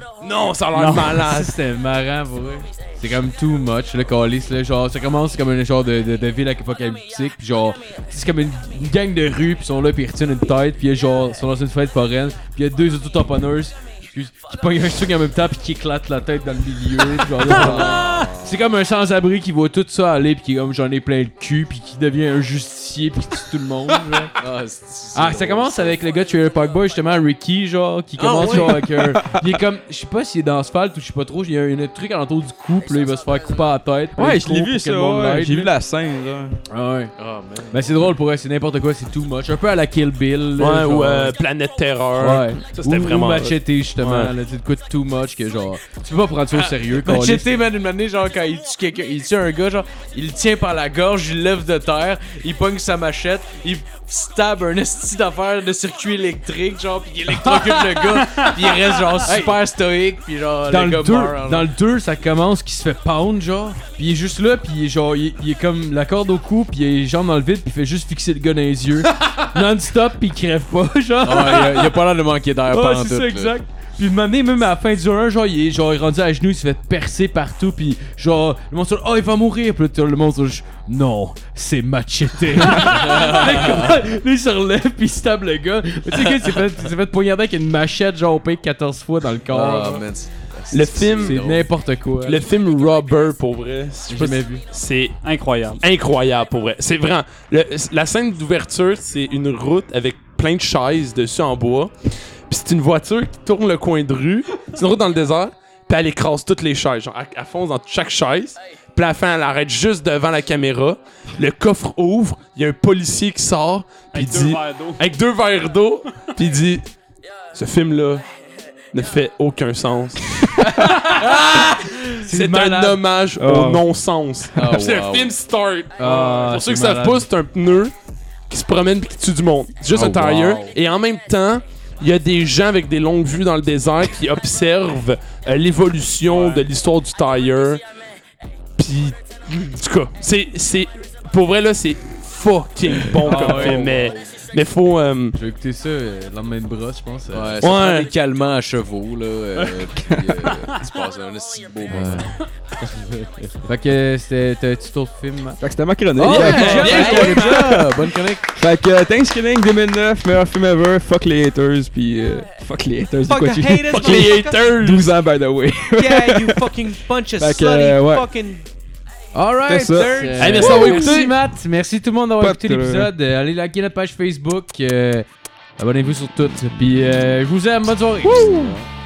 Non, ça a l'air malade. Ah, C'était marrant pour eux. C'est comme too much, le calice, là, genre, ça commence comme un genre de, de, de ville apocalyptique, puis genre, c'est comme une, une gang de rue, puis ils sont là, puis ils retiennent une tête, puis ils genre, ils sont dans une fête foraine, puis il y a deux autotamponneuses qui, qui pognent un truc en même temps, puis qui éclatent la tête dans le milieu, puis genre, là, genre, c'est comme un sans-abri qui voit tout ça aller, puis qui est comme j'en ai plein le cul, puis qui devient un justicier, puis qui tue tout le monde, genre. Ah, c'est- c'est Ah, drôle. ça commence avec le gars de Trailer Park Boy, justement, Ricky, genre, qui commence genre avec un. Il est comme. Je sais pas s'il est dans Asphalt ou je sais pas trop, il y a un truc alentour du cou, puis là, il va se faire couper la tête. puis là, Ouais, il je l'ai court pour vu que ça, le monde ouais, l'aide, j'ai vu là. la scène, là. Ah ouais. Ah, man. Ben, c'est drôle pour elle, c'est n'importe quoi, c'est too much. Un peu à la Kill Bill. Ouais, là, genre. ou euh, Planète Terreur. Ouais. Ça, c'était Ou- vraiment- Ou Machete, justement. Ouais. Là, tu te coûtes too much que genre. Tu peux pas prendre ça au sérieux, Ben, câlisse. J'étais man une année genre quand il tue quelqu'un, il tue un gars genre, il le tient par la gorge, il le lève de terre, il pogne sa machette, il stab un esti d'affaire de circuit électrique genre puis il électrocute le gars, puis il reste genre super stoïque puis genre dans Oh, le le gars 2, meurt. hein, dans le 2, ça commence qu'il se fait pound, genre. Puis il est juste là, puis il est genre, il, il est comme la corde au cou, puis il est les jambes dans le vide, puis il fait juste fixer le gars dans les yeux. Non-stop, puis il crève pas, genre. il, a, Ah, pas l'air de manquer d'air Ouais, c'est ça, exact. Puis une année, même à la fin du 1, genre, il est genre, il est rendu à genoux, il se fait percer partout, puis genre, le monstre, oh, il va mourir. Puis là, tout le monstre, juste, non, c'est Machete. Là, comment- là, il se relève, puis il se tape le gars. Mais tu sais, le gars, il s'est fait, il s'est fait poignarder avec une machette, genre, au pays 14 fois dans le corps. Ah, genre. Le film- c'est n'importe quoi. Le film Robber pour vrai, je sais pas J'ai jamais si- vu. c'est Incroyable. incroyable pour vrai. C'est vraiment. le- la scène d'ouverture, c'est une route avec plein de chaises dessus en bois. Puis c'est une voiture qui tourne le coin de rue. C'est une route dans le désert. Puis elle écrase toutes les chaises. Genre, elle, elle fonce dans chaque chaise. Puis à la fin, elle arrête juste devant la caméra. Le coffre ouvre. Il y a un policier qui sort. Puis il dit. Avec deux verres d'eau. Puis il dit Ce film-là ne fait aucun sens. c'est Oh. un malade. hommage Oh. au non-sens. Ah, c'est wow. un film start. Ah, Pour ceux qui c'est savent malade. pas, c'est un pneu qui se promène et qui tue du monde. C'est Juste Oh, un tire. wow. Et en même temps, il y a des gens avec des longues vues dans le désert qui observent euh, l'évolution de l'histoire du tire. Puis, en tout cas, c'est, c'est- pour vrai, là, c'est fucking bon comme film. Mais Mais faut. euh, Je vais écouter ça euh, le lendemain de brosse, je pense. euh. Ouais, ça prend Ouais. des calmants à chevaux, là. euh, puis, euh, il se passe un si beau moment. fait que c'était t'as un petit tour de film. Matt? Fait que c'était ma chronique. Oh, Fait que- bien, bien, bien, bonne chronique. Fait que euh, Thanksgiving 2009, meilleur film ever, fuck les haters, pis euh, fuck les haters, c'est quoi tu Fuck les haters! 12 ans, by the way. Yeah, you fucking punch a Fait slutty que, euh, Ben, ouais. fucking... Alright, C'est ça. third. Hey, merci d'avoir écouté. Merci Matt, merci tout le monde d'avoir Pas écouté de- l'épisode. Euh, Allez liker notre page Facebook. euh, Abonnez-vous sur toutes. Puis euh, je vous aime, bonne soirée.